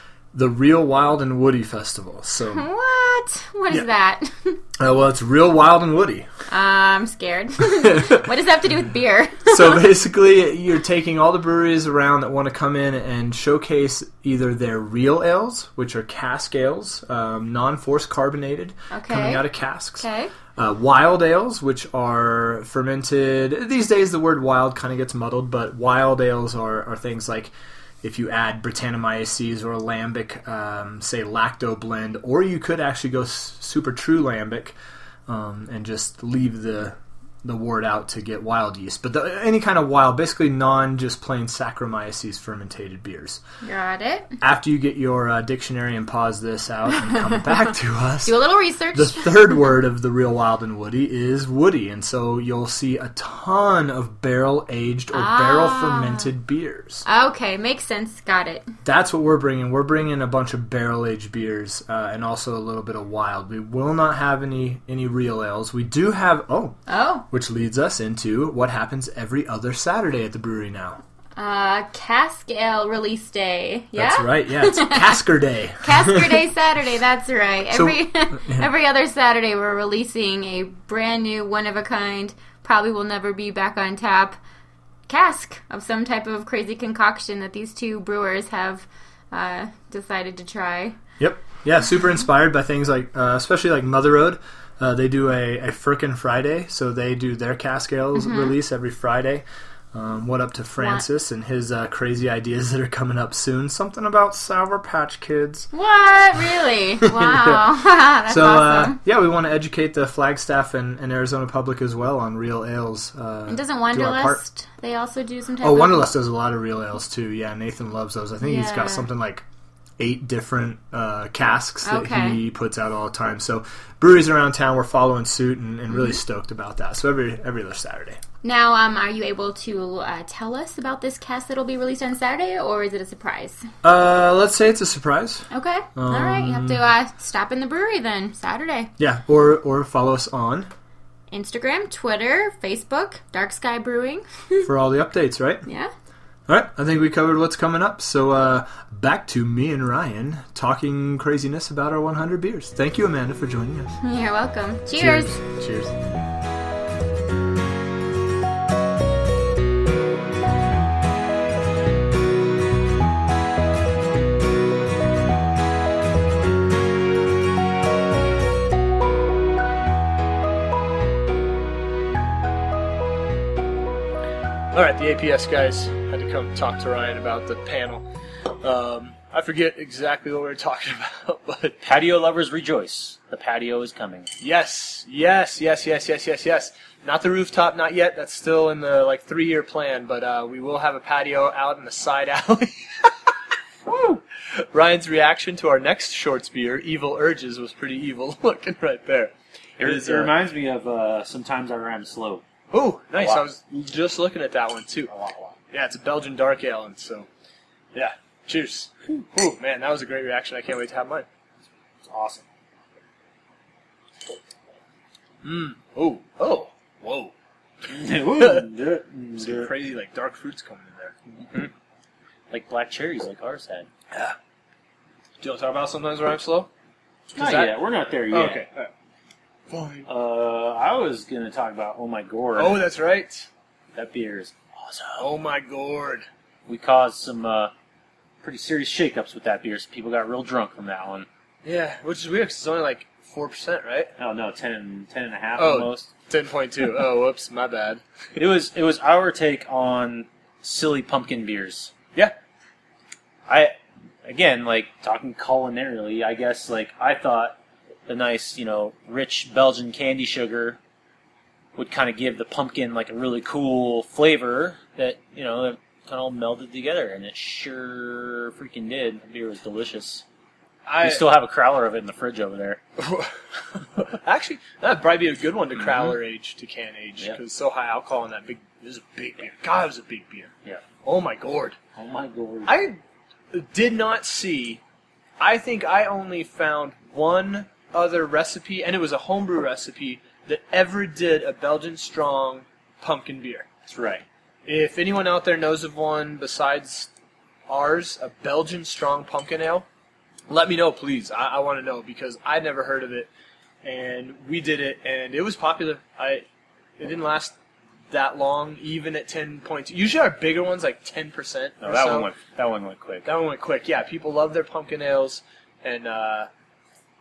the Real Wild and Woody Festival. So, uh, what? What Yeah. is that? uh, well, it's Real Wild and Woody. I'm scared. what does that have to do with beer? so basically, you're taking all the breweries around that want to come in and showcase either their real ales, which are cask ales, um, non-force carbonated, Okay. coming out of casks. okay. Uh, wild ales, which are fermented. These days, the word wild kind of gets muddled, but wild ales are, are things like if you add Britannomyces or lambic, um, say lacto blend, or you could actually go s- super true lambic um, and just leave the the word out to get wild yeast, but the, any kind of wild, basically non just plain Saccharomyces fermented beers. Got it. After you get your uh, dictionary and pause this out and come back to us, Do a little research. the third word of the real wild and woody is woody, and so you'll see a ton of barrel aged or barrel fermented beers. okay, makes sense. Got it. That's what we're bringing. We're bringing a bunch of barrel aged beers uh, and also a little bit of wild. We will not have any any real ales. We do have oh, Oh, which leads us into what happens every other Saturday at the brewery now. uh, cask ale release day. Yeah, That's right. Yeah, it's Casker Day. Casker Day Saturday. That's right. So- Every every other Saturday, we're releasing a brand new, one of a kind, probably will never be back on tap cask of some type of crazy concoction that these two brewers have uh, decided to try. Yep. Yeah, super inspired by things like, uh, especially like Mother Road. Uh, they do a, a Firkin Friday, so they do their cask ales Mm-hmm. release every Friday. Um, what up to Francis and his uh, crazy ideas that are coming up soon? Something about Sour Patch Kids. What really? Wow, that's so awesome. uh, yeah, we want to educate the Flagstaff and, and Arizona public as well on real ales. Uh, And doesn't do our part. Wanderlust? They also do some type Oh, of Wanderlust does a lot of real ales too. Yeah, Nathan loves those. I think he's Yeah. got something like eight different uh, casks that Okay. he puts out all the time. So breweries around town were following suit and, and Mm-hmm. really stoked about that. So every every other Saturday. Now, um, are you able to uh, tell us about this cast that'll be released on Saturday, or is it a surprise? Uh, let's say it's a surprise. Okay, all right. You have to uh, stop in the brewery then Saturday. Yeah, or or follow us on Instagram, Twitter, Facebook, Dark Sky Brewing. for all the updates. Right. yeah. All right. I think we covered what's coming up. So uh, back to me and Ryan talking craziness about our 100 beers. Thank you, Amanda, for joining us. You're welcome. Cheers. Cheers. All right, the APS guys had to come talk to Ryan about the panel. Um, I forget exactly what we were talking about, but Patio lovers rejoice. The patio is coming. yes, yes, yes, yes, yes, yes, yes. Not the rooftop, not yet. That's still in the like three-year plan, but uh, we will have a patio out in the side alley. Woo! Ryan's reaction to our next shorts beer, Evil Urges, was pretty evil looking right there. It, is, it uh, reminds me of uh, sometimes I rhyme slow. Oh, nice. Wow. I was just looking at that one too. Oh, Yeah, it's a Belgian dark ale, and so yeah. Cheers. Oh man, that was a great reaction. I can't wait to have mine. It's awesome. Oh, oh, whoa! Some like crazy like dark fruits coming in there. black cherries, like ours had. Do you want to talk about sometimes where I'm slow? Not that- yet. We're not there yet. Oh, okay. all right. Fine. Uh, I was gonna talk about oh my gourd. Oh, that's right. that beer is. Oh my gourd. We caused some uh, pretty serious shakeups with that beer. So people got real drunk from that one. Yeah, which is weird 'cause it's only like four percent, right? Oh no, 10, 10 and a half Oh. almost. Ten point two. Oh, whoops, my bad. It was it was our take on silly pumpkin beers. Yeah. I again like talking culinarily, I guess like I thought the nice, you know, rich Belgian candy sugar would kind of give the pumpkin like a really cool flavor that, you know, that kind of all melded together and it sure freaking did. The beer was delicious. I we still have a crowler of it in the fridge over there. Actually, that'd probably be a good one to crowler age to can age Yeah. because it's so high alcohol in that big. It was a big beer. God, it was a big beer. Yeah. Oh my gourd. Oh my god. I did not see. I think I only found one other recipe, and it was a homebrew recipe that ever did a Belgian strong pumpkin beer. That's right. If anyone out there knows of one besides ours, a Belgian strong pumpkin ale, let me know, please. I, I want to know because I never heard of it, and we did it, and it was popular. I it didn't last that long, even at ten points. Usually, our bigger ones like ten percent. No, that one went that one went quick. That one went quick. Yeah, people love their pumpkin ales, and uh,